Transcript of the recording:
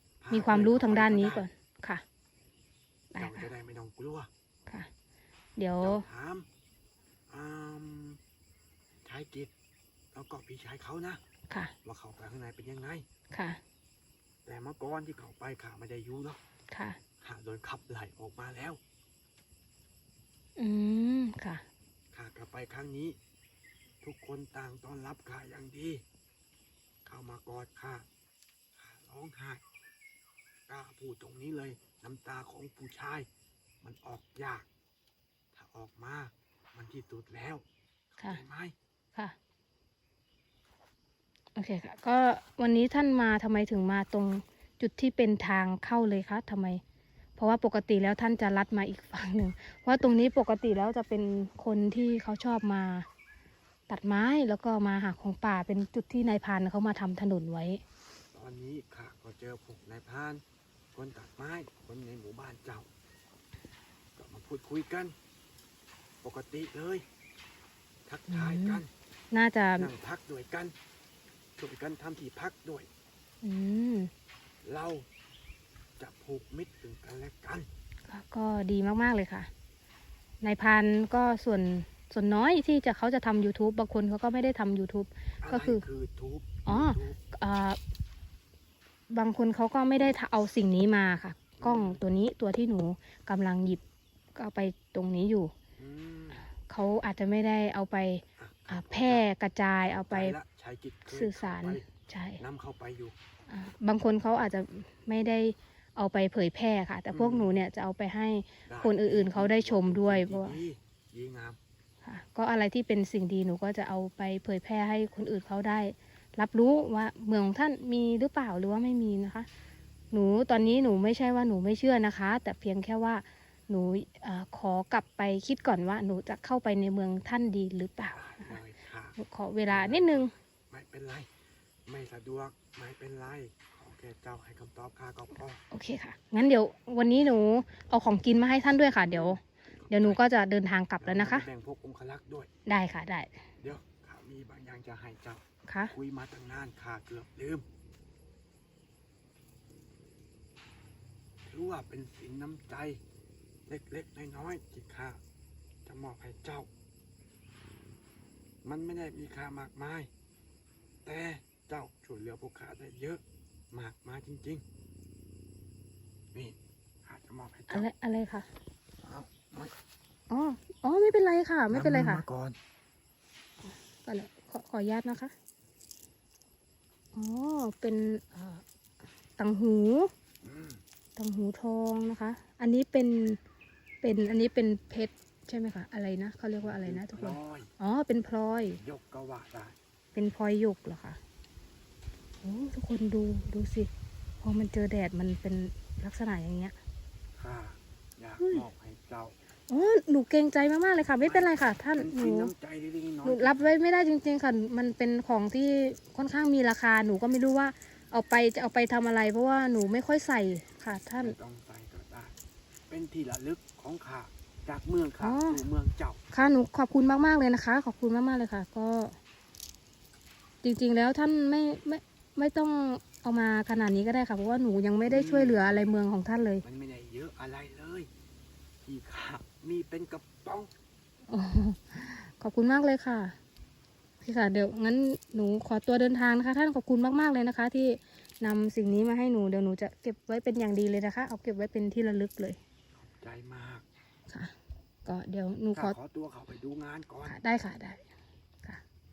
มีความรู้ทางด้านนี้ก่อนค่ะได้เจ้าค่ะจะได้ไม่ต้องกลัวค่ะ เดี๋ยวเจ้าถามอืมชายกิจแล้วก็พี่ชายเขานะค่ะ ว่าเขาไปข้างในเป็นยังไง ค่ะ แต่เมื่อก่อนที่เขาไปข้าไม่ได้อยู่หรอกค่ะ ข้าโดนขับไล่ออกมาแล้วอืม ค่ะ ข้ากลับไปครั้งนี้ ทุกคนต่างต้อนรับข้าอย่างดี เข้ามากอดข้าข้าร้องไห้ กล้าพูดตรงนี้เลย น้ำตาของผู้ชาย มันออกยาก ถ้าออกมา มันที่สุดแล้วเข้าค่ะ ใจไหม ค่ะ โอเคค่ะ ก็วันนี้ท่านมาทำไมถึงมาตรงจุดที่เป็นทางเข้าเลยคะทำไม เพราะว่าปกติแล้วท่านจะลัดมาอีกฝั่งหนึ่งเพราะตรงนี้ปกติแล้วจะเป็นคนที่เขาชอบมาตัดไม้แล้วก็มาหาของป่าเป็นจุดที่นายพรานเขามาทำถนนไว้ ตอนนี้ข้าก็เจอพวกนายพราน คนตัดไม้ คนในหมู่บ้านเจ้า ก็มาพูดคุยกัน ปกติเลย ทักทายกันน่าจะนั่งพักด้วยกันช่วยกันทำที่พักด้วยอืมเราจะผูกมิตรถึงกันและกันก็ดีมากๆเลยค่ะนายพรานก็ส่วนส่วนน้อยที่จะเขาจะทำ YouTube บางคนเขาก็ไม่ได้ทำ YouTube ก็คือคือทูบอ๋อทู บอ่าบางคนเขาก็ไม่ได้เอาสิ่งนี้มาค่ะ กล้องตัวนี้ตัวที่หนูกำลังหยิบก็เอาไปตรงนี้อยู่อืมเขาอาจจะไม่ได้เอาไปอะอ่าแพร่กระจายเอาไปละชายกิจเคยสื่อสารเข้ไปใช่นำเข้าไปอยู่อ่าบางคนเขาอาจจะไม่ได้เอาไปเผยแพร่ค่ะ แต่พวกอืมหนูเนี่ยจะเอาไปให้ได้คนอื่นๆเขาได้ชมด้วยเพดีราะว่าดีดีงามค่ะก็อะไรที่เป็นสิ่งดีหนูก็จะเอาไปเผยแพร่ให้คนอื่นเขาได้ รับรู้ว่าเมืองของท่านมีหรือเปล่าหรือว่าไม่มีนะคะ หนูตอนนี้หนูไม่ใช่ว่าหนูไม่เชื่อนะคะ แต่เพียงแค่ว่าหนูเออขอกลับไปคิดก่อนว่า หนูจะเข้าไปในเมืองท่านดีหรือเปล่าได้เลยค่ะหนูขอเวลานิดนึง ไม่เป็นไร ไม่สะดวกไม่เป็นไรขอแค่เจ้าให้คำตอบข้าก็พอโอเคค่ะ งั้นเดี๋ยววันนี้หนูเอาของกินมาให้ท่านด้วยค่ะ เดี๋ยว เดี๋ยวหนูก็จะเดินทางกลับแล้วนะคะแบ่งพวกองคลักษ์ด้วย ได้ค่ะได้ เดี๋ยวข้ามีบางอย่างจะให้เจ้า ค่ะคุยมาตั้งนานข้าเกือบลืม ถือว่าเป็นสินน้ำใจ เล็กๆน้อยๆที่ข้าจะมอบให้เจ้า มันไม่ได้มีค่ามากมาย แต่เจ้าช่วยเหลือพวกข้าได้เยอะมากมายจริง ๆ นี่ข้าจะมอบให้อะเจ้าไรอะไรค่ะเอาไม่อ๋อ อ๋อ ไม่เป็นไรค่ะ ไม่เป็นไรค่ะำาก่อนก็เลยขอขออนุญาตนะคะ อ๋อ เป็นเอ่อตังหูอืมตังหูทองนะคะ อันนี้เป็น เป็นอันนี้เป็นเพชรใช่ไหมคะ อะไรนะเขาเรียกว่าอะไรนะทุกคนร้อยอ๋อ เป็นพลอยยกก็ว่าได้ เป็นพลอยหยกเหรอคะโอ้ทุกคนดูดูสิ พอมันเจอแดดมันเป็นลักษณะอย่างเงี้ยข้าอยากเฮ้ยมอบให้เจ้า อ๋อหนูเกรงใจมากๆเลยค่ะ ไม่เป็นไรค่ะ ท่านเป็นหนูสินน้ำใจเล็กๆน้อหนูยรับไว้ไม่ได้จริง ๆ ค่ะ มันเป็นของที่ค่อนข้างมีราคา หนูก็ไม่รู้ว่า เอาไปจะเอาไปทำอะไร เพราะว่าหนูไม่ค่อยใส่ค่ะ ท่าน ไม่ต้องใส่ก็ได้เป็นที่ระลึกของข้าจากเมืองข้าอ๋อ สู่เมืองเจ้าค่ะหนูขอบคุณมากๆเลยนะคะ ขอบคุณมากๆเลยค่ะ ก็ จริง ๆ แล้วท่านไม่ไม่ไม่ต้องเอามาขนาดนี้ก็ได้ค่ะ เพราะว่าหนูยังไม่ได้ช่วยเหลืออะไรเมืองของท่านเลย มันไม่ได้เยอะอะไรเลยที่ข้า มีเป็นกระป๋องอ๋อขอบคุณมากเลยค่ะ พี่ค่ะเดี๋ยวงั้นหนูขอตัวเดินทางนะคะ ท่านขอบคุณมากๆเลยนะคะ ที่นำสิ่งนี้มาให้หนูเดี๋ยวหนูจะเก็บไว้เป็นอย่างดีเลยนะคะ เอาเก็บไว้เป็นที่ระลึกเลยใจมากค่ะ ก็เดี๋ยวหนูขข้าอขอตัวเขาไปดูงานก่อน ค่ะได้ค่ะได้ค่ะ